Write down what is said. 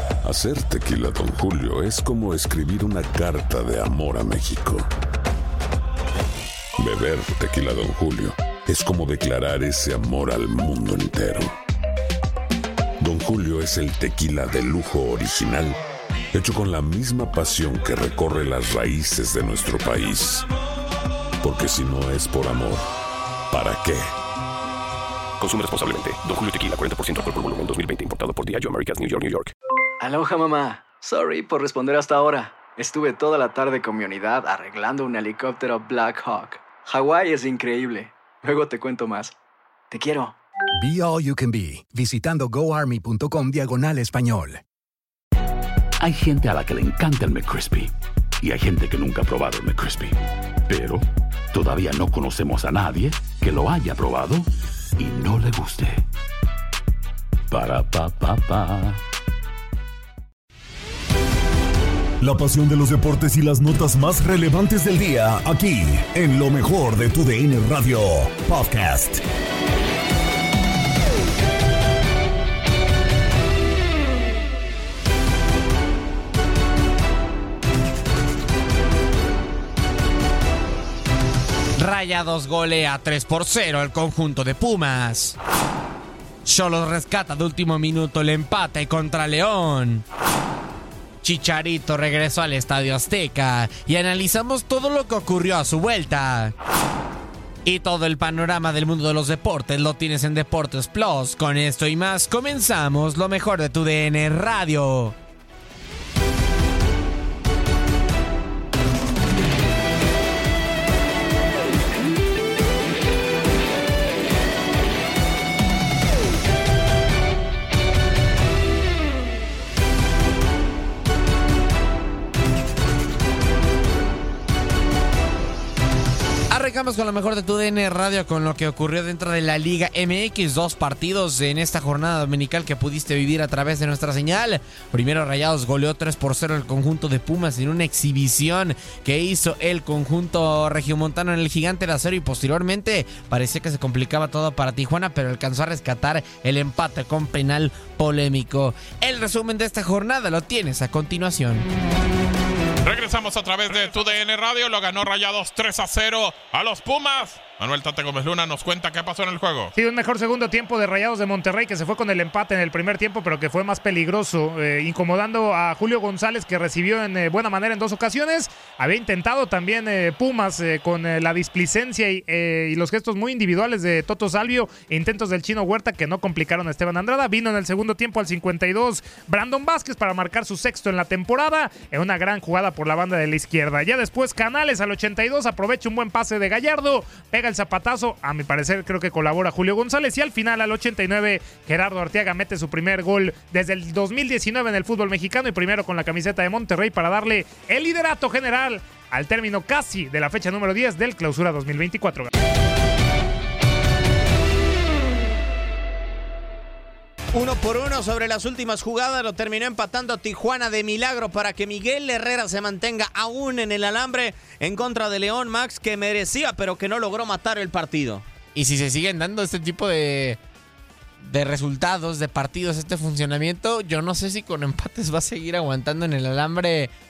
Hacer tequila, Don Julio, es como escribir una carta de amor a México. Beber tequila, Don Julio, es como declarar ese amor al mundo entero. Don Julio es el tequila de lujo original, hecho con la misma pasión que recorre las raíces de nuestro país. Porque si no es por amor, ¿para qué? Consume responsablemente. Don Julio Tequila, 40% alcohol por volumen, 2020. Importado por Diageo Americas, New York, New York. Aloha mamá. Sorry por responder hasta ahora. Estuve toda la tarde con mi unidad arreglando un helicóptero Black Hawk. Hawái es increíble. Luego te cuento más. Te quiero. Be All You Can Be, visitando goarmy.com diagonal español. Hay gente a la que le encanta el McCrispy y hay gente que nunca ha probado el McCrispy. Pero todavía no conocemos a nadie que lo haya probado y no le guste. Para pa pa pa. La pasión de los deportes y las notas más relevantes del día, aquí, en lo mejor de tu DN Radio Podcast. Rayados golea 3 por 0 el conjunto de Pumas. Cholos rescata de último minuto el empate contra León. Chicharito regresó al Estadio Azteca y analizamos todo lo que ocurrió a su vuelta. Y todo el panorama del mundo de los deportes lo tienes en Deportes Plus. Con esto y más comenzamos lo mejor de tu DN Radio. Con lo mejor de tu DN Radio con lo que ocurrió dentro de la Liga MX. Dos partidos en esta jornada dominical que pudiste vivir a través de nuestra señal. Primero Rayados goleó 3 por 0 el conjunto de Pumas en una exhibición que hizo el conjunto regiomontano en el Gigante de Acero y posteriormente parecía que se complicaba todo para Tijuana, pero alcanzó a rescatar el empate con penal polémico. El resumen de esta jornada lo tienes a continuación. Regresamos a través de tu DN Radio. Lo ganó Rayados 3 a 0 a los Pumas. Manuel Tate Gómez Luna nos cuenta qué pasó en el juego. Sí, un mejor segundo tiempo de Rayados de Monterrey que se fue con el empate en el primer tiempo, pero que fue más peligroso, eh, incomodando a Julio González que recibió en eh, buena manera en dos ocasiones. Había intentado también eh, Pumas con la displicencia y, y los gestos muy individuales de Toto Salvio, e intentos del chino Huerta que no complicaron a Esteban Andrada. Vino en el segundo tiempo al 52 Brandon Vázquez para marcar su sexto en la temporada, en una gran jugada por la banda de la izquierda. Ya después Canales al 82 aprovecha un buen pase de Gallardo, pega el zapatazo, a mi parecer creo que colabora Julio González y al final al 89 Gerardo Arteaga mete su primer gol desde el 2019 en el fútbol mexicano y primero con la camiseta de Monterrey para darle el liderato general al término casi de la fecha número 10 del clausura 2024. Uno por uno sobre las últimas jugadas lo terminó empatando Tijuana de milagro para que Miguel Herrera se mantenga aún en el alambre en contra de León Max que merecía pero que no logró matar el partido. Y si se siguen dando este tipo de, de resultados, de partidos, este funcionamiento, yo no sé si con empates va a seguir aguantando en el alambre